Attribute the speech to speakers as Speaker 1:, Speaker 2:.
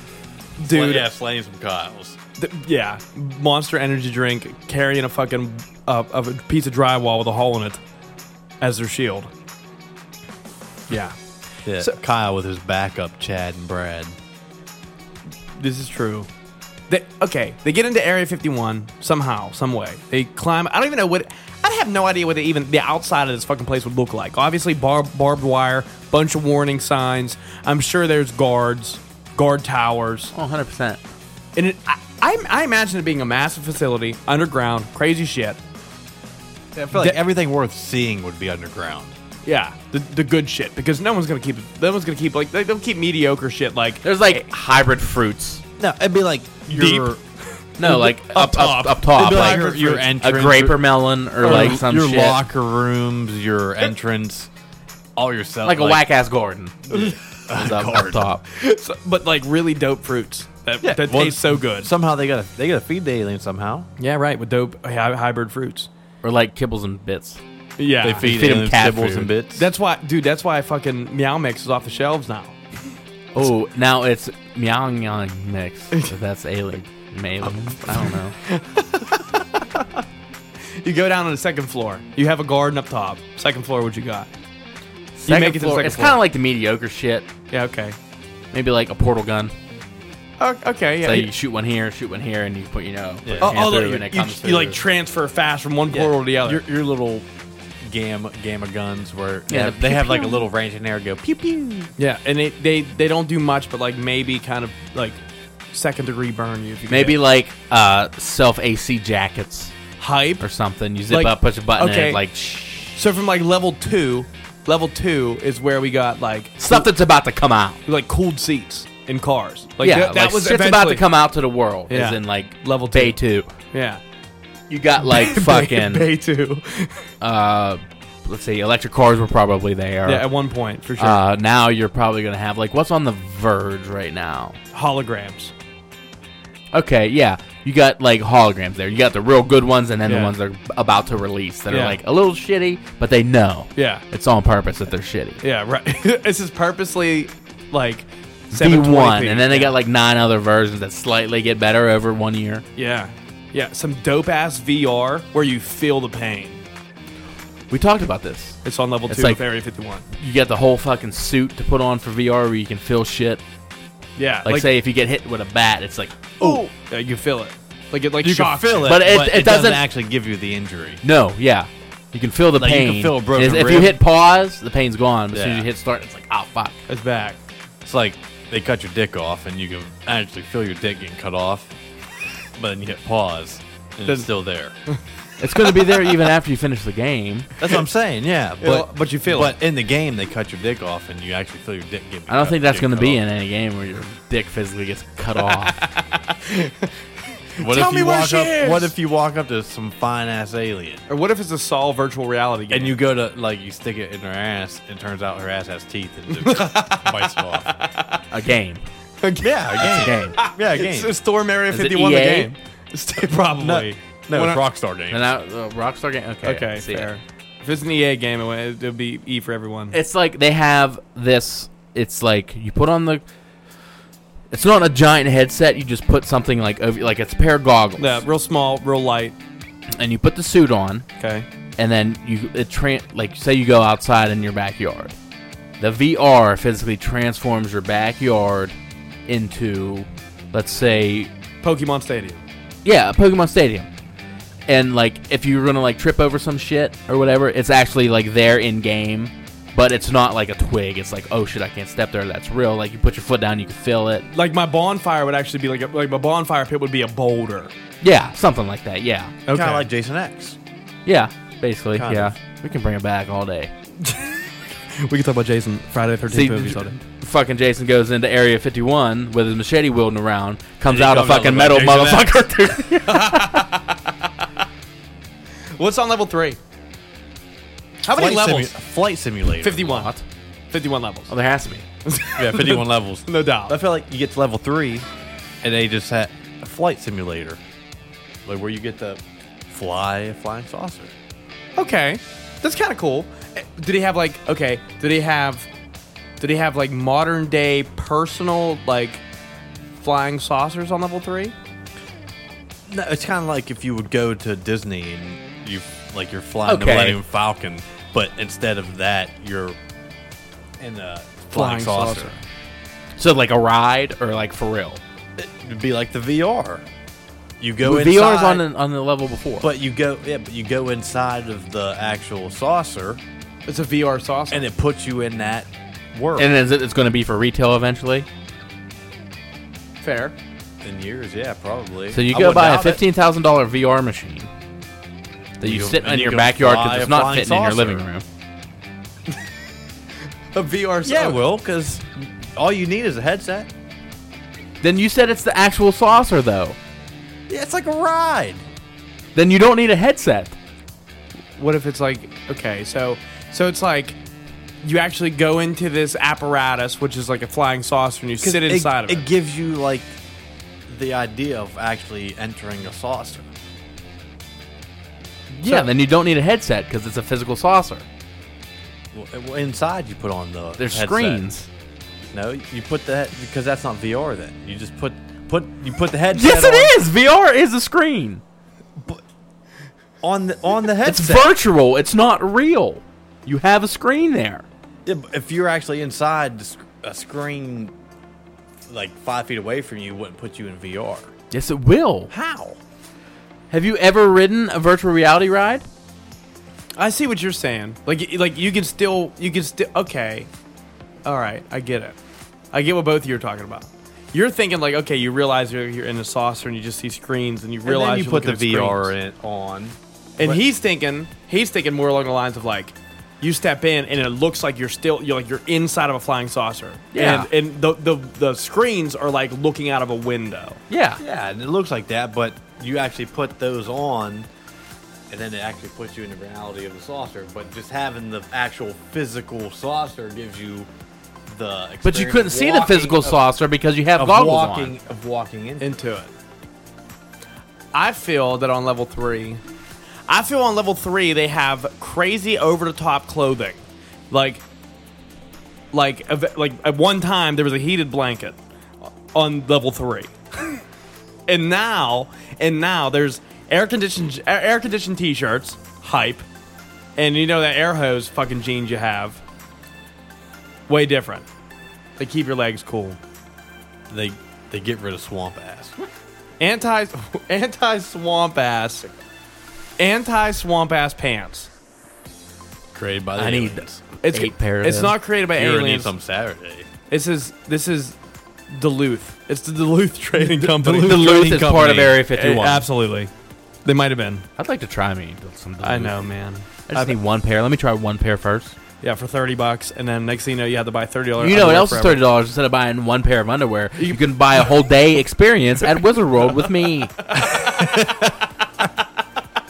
Speaker 1: Dude,
Speaker 2: yeah, slaying some Kyles.
Speaker 1: th- yeah. Monster energy drink carrying a fucking uh, of a piece of drywall with a hole in it as their shield. Yeah.
Speaker 2: Yeah,
Speaker 1: So-
Speaker 2: Kyle with his backup, Chad and Brad.
Speaker 1: This is true. They, okay, they get into Area 51 somehow, some way. They climb. I don't even know what. I have no idea what they even the outside of this fucking place would look like. Obviously, barb, barbed wire, bunch of warning signs. I'm sure there's guards. guard towers,
Speaker 3: Oh, 100%.
Speaker 1: and it, I, I, I imagine it being a massive facility underground, crazy shit.
Speaker 2: I feel like
Speaker 1: That-
Speaker 2: everything worth seeing would be underground.
Speaker 1: Yeah, the, the good shit because no one's gonna keep no one's gonna keep like they don't keep mediocre shit like
Speaker 3: There's like hybrid fruits.
Speaker 2: No, it'd be like
Speaker 1: your
Speaker 3: No, like up, up,
Speaker 1: top.
Speaker 3: up, top.
Speaker 2: It'd be
Speaker 3: Like,
Speaker 2: like
Speaker 3: your,
Speaker 2: your- your
Speaker 3: a
Speaker 2: entrance
Speaker 3: grape
Speaker 2: or-
Speaker 3: or melon or,
Speaker 2: your-
Speaker 3: like some
Speaker 2: your
Speaker 3: shit.
Speaker 2: locker rooms, your entrance, all your stuff.
Speaker 3: like a whack ass garden. Is up, up
Speaker 2: garden.
Speaker 3: top.
Speaker 1: so- but like really dope fruits that
Speaker 2: Yeah,
Speaker 1: that
Speaker 2: well,
Speaker 1: taste so good.
Speaker 2: Somehow they gotta they gotta feed the alien somehow.
Speaker 1: yeah, right with dope hy- hybrid fruits.
Speaker 3: Or like kibbles and bits.
Speaker 1: Yeah,
Speaker 2: They feed,
Speaker 3: feed 'em
Speaker 2: aliens
Speaker 3: cat
Speaker 2: kibbles
Speaker 3: food.
Speaker 2: and bits.
Speaker 1: That's why, dude. That's why I fucking Meow Mix is off the shelves now.
Speaker 3: Oh, now it's meowing meowing mix. So that's alien. Malin. I don't know.
Speaker 1: You go down on the second floor. You have a garden up top. Second floor, what you got?
Speaker 3: Second
Speaker 1: make it to the
Speaker 3: floor-
Speaker 1: second
Speaker 3: it's
Speaker 1: floor.
Speaker 3: kind of like the mediocre shit.
Speaker 1: Yeah, okay.
Speaker 3: Maybe like a portal gun.
Speaker 1: O- Okay, yeah.
Speaker 3: So
Speaker 1: You-
Speaker 3: you shoot one here, shoot one here, and you put you know. Put
Speaker 2: Yeah.
Speaker 3: your
Speaker 1: Oh,
Speaker 3: hand
Speaker 1: although
Speaker 3: through
Speaker 1: you,
Speaker 3: and it
Speaker 1: you-
Speaker 3: comes
Speaker 1: you, like
Speaker 3: through.
Speaker 1: transfer fast from one
Speaker 2: Yeah.
Speaker 1: portal to the other.
Speaker 2: Your, your little gamma gamma guns where they
Speaker 3: Yeah,
Speaker 2: have,
Speaker 3: the
Speaker 2: they
Speaker 3: pew
Speaker 2: have like a
Speaker 3: pew.
Speaker 2: little range in there. Go pew pew.
Speaker 1: yeah, and they, they they don't do much, but like maybe kind of like second degree burn you. If you
Speaker 3: Maybe
Speaker 1: get
Speaker 3: like uh, self AC jackets
Speaker 1: hype.
Speaker 3: or something. You zip
Speaker 1: Like-
Speaker 3: up, push a button, and
Speaker 1: okay.
Speaker 3: it, like shh,
Speaker 1: So from like level two, level two is where we got like
Speaker 3: stuff that's about to come out.
Speaker 1: like cooled seats in cars. Like
Speaker 3: yeah,
Speaker 1: that, that
Speaker 3: like
Speaker 1: was
Speaker 3: shit's about to
Speaker 1: eventually-
Speaker 3: come out to the world.
Speaker 1: Yeah.
Speaker 3: As in like
Speaker 1: Level
Speaker 3: day
Speaker 1: two.
Speaker 3: two.
Speaker 1: Yeah,
Speaker 3: You got like fucking
Speaker 1: day two.
Speaker 3: uh, let's see, electric cars were probably there.
Speaker 1: Yeah, at one point for sure.
Speaker 3: uh, now you're probably gonna have like what's on the verge right now.
Speaker 1: Holograms.
Speaker 3: Okay, yeah. You got like holograms there. You got the real good ones and then
Speaker 1: Yeah.
Speaker 3: the ones that are about to release that
Speaker 1: Yeah.
Speaker 3: are like a little shitty, but they know.
Speaker 1: Yeah.
Speaker 3: It's on purpose that they're shitty.
Speaker 1: Yeah, right. this is purposely like
Speaker 3: Be
Speaker 1: 720p.
Speaker 3: one, and then they
Speaker 1: yeah.
Speaker 3: got like nine other versions that slightly get better over one year.
Speaker 1: yeah, yeah, some dope ass VR where you feel the pain.
Speaker 3: We talked about this.
Speaker 1: It's on level
Speaker 3: It's
Speaker 1: two
Speaker 3: like-
Speaker 1: of Area 51.
Speaker 3: You got the whole fucking suit to put on for VR where you can feel shit.
Speaker 1: Yeah,
Speaker 3: Like, say if you get hit with a bat, it's like
Speaker 1: oh, yeah, you feel it. Like it, like
Speaker 2: You can
Speaker 1: shocks
Speaker 2: feel it,
Speaker 3: But it- it
Speaker 2: doesn't,
Speaker 3: doesn't-
Speaker 2: actually give you the injury.
Speaker 3: no, yeah. You can feel the
Speaker 2: Like, you can
Speaker 3: pain.
Speaker 2: feel a
Speaker 3: And
Speaker 2: broken
Speaker 3: if- if you
Speaker 2: rib.
Speaker 3: hit pause, the pain's gone. But as soon as
Speaker 2: Yeah.
Speaker 3: you hit start, it's like oh fuck.
Speaker 1: It's back.
Speaker 2: It's like they cut your dick off, and you can actually feel your dick getting cut off. But then you hit pause, and it's
Speaker 1: Doesn't-
Speaker 2: still there.
Speaker 3: It's gonna be there even after you finish the game.
Speaker 2: That's what I'm saying. Yeah,
Speaker 1: Well,
Speaker 2: but
Speaker 1: but you feel
Speaker 2: but in the game they cut your dick off, and you actually feel your dick get.
Speaker 3: I don't think that's going to be in any game where your dick physically gets cut off.
Speaker 2: it. What
Speaker 1: Tell
Speaker 2: if
Speaker 1: me
Speaker 2: you
Speaker 1: where
Speaker 2: walk
Speaker 1: she
Speaker 2: up,
Speaker 1: is!
Speaker 2: What if you walk up to some fine ass alien?
Speaker 1: Or what if it's a Saw virtual reality game?
Speaker 2: And you go to like you stick it in her ass, and it turns out her ass has teeth, and it just bites them off.
Speaker 3: a game.
Speaker 2: Yeah,
Speaker 3: A game.
Speaker 2: Yeah, a
Speaker 1: It's
Speaker 2: game.
Speaker 1: a Storm Area
Speaker 3: it E
Speaker 1: 51 the
Speaker 3: EA?
Speaker 1: game. It's probably.
Speaker 2: No,
Speaker 1: When
Speaker 2: it's
Speaker 1: I-
Speaker 2: Rockstar game.
Speaker 3: And I, uh, Rockstar game. Okay.
Speaker 1: Okay,
Speaker 3: see
Speaker 1: fair.
Speaker 3: it.
Speaker 1: If it's an EA game, it would it would be E for everyone.
Speaker 3: It's like they have this. It's like you put on the. It's not a giant headset. You just put something like over, like it's a pair of goggles,
Speaker 1: yeah, real small, real light.
Speaker 3: and you put the suit on,
Speaker 1: Okay.
Speaker 3: and then you it tran like say you go outside in your backyard. The VR physically transforms your backyard into, let's say,
Speaker 1: Pokemon Stadium.
Speaker 3: Yeah, Pokemon Stadium. And like if you're gonna like trip over some shit or whatever, it's actually like there in game, but it's not like a twig. It's like, oh shit, I can't step there, that's real. Like you put your foot down, you can feel it.
Speaker 1: Like my bonfire would actually be like a, like my bonfire pit would be a boulder.
Speaker 3: Yeah, something like that, yeah.
Speaker 1: Okay.
Speaker 2: Kind of like Jason X.
Speaker 3: Yeah, basically.
Speaker 2: Kind
Speaker 3: yeah.
Speaker 2: of.
Speaker 3: We can bring it back all day.
Speaker 1: we can talk about Jason Friday the 13th
Speaker 3: See,
Speaker 1: movies
Speaker 3: d-
Speaker 1: all day.
Speaker 3: fucking Jason goes into Area 51 with his machete wielding around, comes
Speaker 2: he
Speaker 3: out a
Speaker 2: comes out with
Speaker 3: fucking
Speaker 2: a
Speaker 3: metal
Speaker 2: Jason X.
Speaker 3: motherfucker. dude.
Speaker 1: What's on level three? How many
Speaker 2: Flight
Speaker 1: levels?
Speaker 2: simu- Flight Simulator.
Speaker 1: Fifty-one. Fifty-one levels.
Speaker 3: oh, there has to be.
Speaker 2: Yeah, 51 levels.
Speaker 1: No doubt.
Speaker 2: I feel like you get to level three, and they just had a flight simulator, like where you get to fly a flying saucer.
Speaker 1: Okay, that's kind of cool. Eh, Did he have like okay? Did he have? Did he have like modern day personal like flying saucers on level three?
Speaker 2: No, it's kind of like if you would go to Disney and you like you're flying the
Speaker 3: Okay.
Speaker 2: Millennium Falcon, but instead of that, you're in a flying,
Speaker 1: Flying
Speaker 2: saucer.
Speaker 1: saucer.
Speaker 3: So like a ride or like for real.
Speaker 2: It'd be like the VR. You go
Speaker 3: VR's
Speaker 2: inside-
Speaker 3: on the, on the level before.
Speaker 2: But you go, yeah, but you go inside of the actual saucer,
Speaker 1: It's a VR saucer.
Speaker 2: and it puts you in that world.
Speaker 3: And is it, it's going to be for retail eventually?
Speaker 1: Fair.
Speaker 2: in years. Yeah, probably.
Speaker 3: So you
Speaker 2: I
Speaker 3: go
Speaker 2: wouldn't
Speaker 3: buy a
Speaker 2: doubt it.
Speaker 3: fifteen thousand dollar VR machine that you,
Speaker 2: You-
Speaker 3: sit
Speaker 2: and
Speaker 3: in
Speaker 2: you
Speaker 3: your
Speaker 2: can
Speaker 3: backyard
Speaker 2: fly
Speaker 3: because
Speaker 2: a
Speaker 3: it's not
Speaker 2: flying
Speaker 3: fitting in your
Speaker 2: saucer.
Speaker 3: living room.
Speaker 4: A VR.
Speaker 2: Yeah, well, because all you need is a headset.
Speaker 3: Then you said it's the actual saucer though.
Speaker 2: Yeah, it's like a ride.
Speaker 3: Then you don't need a headset.
Speaker 1: What if it's like okay, so so it's like you actually go into this apparatus, which is like a flying saucer, and you sit inside of it.
Speaker 2: gives you like the idea of actually entering a saucer.
Speaker 3: Yeah, then you don't need a headset because it's a physical saucer.
Speaker 2: Well, uh, well, inside you put on the
Speaker 3: There's
Speaker 2: headset.
Speaker 3: screens.
Speaker 2: No, you put that because that's not VR. Then you just put put you put the headset.
Speaker 3: Yes,
Speaker 2: on,
Speaker 3: it is. VR is a screen.
Speaker 2: on the on the
Speaker 3: It's
Speaker 2: headset.
Speaker 3: virtual. It's not real. You have a screen there.
Speaker 2: Yeah, but if you're actually inside the sc- a screen, like five feet away from you, wouldn't put you in VR.
Speaker 3: Yes, it will.
Speaker 2: How?
Speaker 3: Have you ever ridden a virtual reality ride?
Speaker 1: I see what you're saying. Like y- like you can still you can still okay. All right, I get it. I get what both of you are talking about. You're thinking like okay, you realize you're, you're in a saucer and you just see screens and you realize
Speaker 2: and then you
Speaker 1: you're
Speaker 2: put the
Speaker 1: looking at
Speaker 2: VR
Speaker 1: screens.
Speaker 2: in, on.
Speaker 1: And he's thinking he's thinking more along the lines of like you step in and it looks like you're still you're like you're inside of a flying saucer.
Speaker 3: Yeah.
Speaker 1: And and the the, the screens are like looking out of a window.
Speaker 3: Yeah.
Speaker 2: Yeah, and it looks like that, but you actually put those on, and then it actually puts you in the reality of the saucer. But just having the actual physical saucer gives you the. Experience
Speaker 3: But you couldn't
Speaker 2: of
Speaker 3: see the
Speaker 2: walking-
Speaker 3: physical
Speaker 2: of-
Speaker 3: saucer because you have
Speaker 2: of
Speaker 3: goggles
Speaker 2: walking
Speaker 3: on.
Speaker 2: of walking in.
Speaker 1: into it. I feel that on level three, I feel on level three they have crazy over the top clothing, like, like, ev- like at one time there was a heated blanket on level three, and now and now there's air conditioned air conditioned t shirts hype, and you know that air hose fucking jeans you have, way different. They keep your legs cool.
Speaker 2: They they get rid of swamp ass.
Speaker 1: anti anti swamp ass anti swamp ass pants.
Speaker 2: Created by the
Speaker 3: I need
Speaker 2: aliens.
Speaker 1: It's
Speaker 3: Eight pair of
Speaker 1: It's
Speaker 3: them.
Speaker 1: not created by
Speaker 2: You're gonna need
Speaker 1: aliens.
Speaker 2: some Saturday.
Speaker 1: This is this is Duluth. It's the Duluth Trading Company.
Speaker 3: Duluth Duluth Trading is part Company. of Area 51.
Speaker 1: Eh, absolutely, they might have been.
Speaker 3: I'd like to try me. Some
Speaker 1: I know, man.
Speaker 3: I just need one pair. Let me try one pair first.
Speaker 1: Yeah, for thirty bucks, and then next thing you know, you have to buy thirty dollars.
Speaker 3: You know what else is thirty dollars instead of buying one pair of underwear? You can buy a whole day experience at Wizard World with me.